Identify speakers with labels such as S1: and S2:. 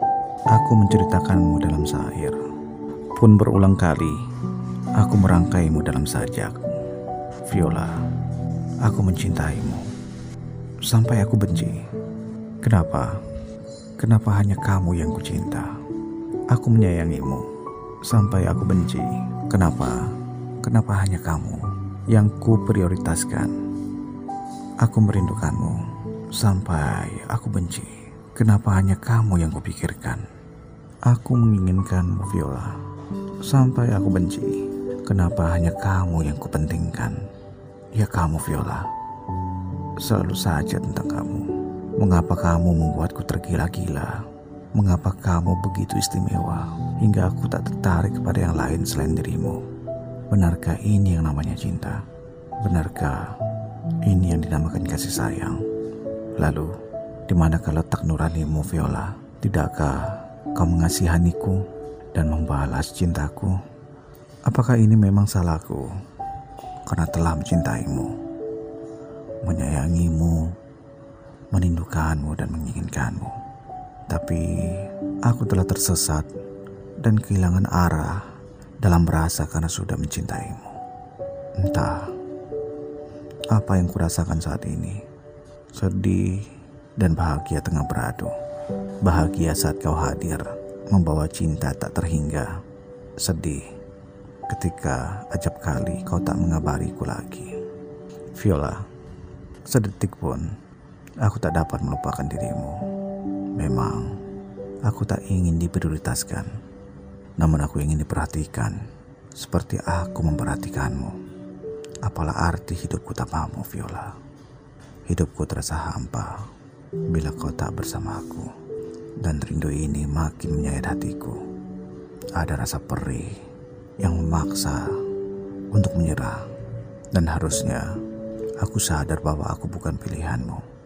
S1: aku menceritakanmu dalam syair. Pun berulang kali, aku merangkaimu dalam sajak. Viola, aku mencintaimu. Sampai aku benci. Kenapa? Kenapa hanya kamu yang kucinta? Aku menyayangimu. Sampai aku benci. Kenapa? Kenapa hanya kamu yang ku prioritaskan? Aku merindukanmu. Sampai aku benci. Kenapa hanya kamu yang kupikirkan? Aku menginginkanmu, Viola. Sampai aku benci. Kenapa hanya kamu yang kupentingkan? Ya kamu, Viola. Selalu saja tentang kamu. Mengapa kamu membuatku tergila-gila? Mengapa kamu begitu istimewa hingga aku tak tertarik kepada yang lain selain dirimu? Benarkah ini yang namanya cinta? Benarkah ini yang dinamakan kasih sayang? Lalu, di mana kalau tak nuranimu Viola? Tidakkah kau mengasihaniku dan membalas cintaku? Apakah ini memang salahku karena telah mencintaimu, menyayangimu, merindukanmu dan menginginkanmu? Tapi aku telah tersesat dan kehilangan arah dalam merasa karena sudah mencintaimu. Entah apa yang kurasakan saat ini. Sedih, dan bahagia tengah beradu. Bahagia saat kau hadir, membawa cinta tak terhingga. Sedih ketika acap kali kau tak mengabariku lagi. Viola, sedetik pun aku tak dapat melupakan dirimu. Memang aku tak ingin diprioritaskan, namun aku ingin diperhatikan seperti aku memperhatikanmu. Apalah arti hidupku tanpamu, Viola. Hidupku terasa hampa bila kau tak bersama aku. Dan rindu ini makin menyayat hatiku. Ada rasa perih yang memaksa untuk menyerah. Dan harusnya aku sadar bahwa aku bukan pilihanmu.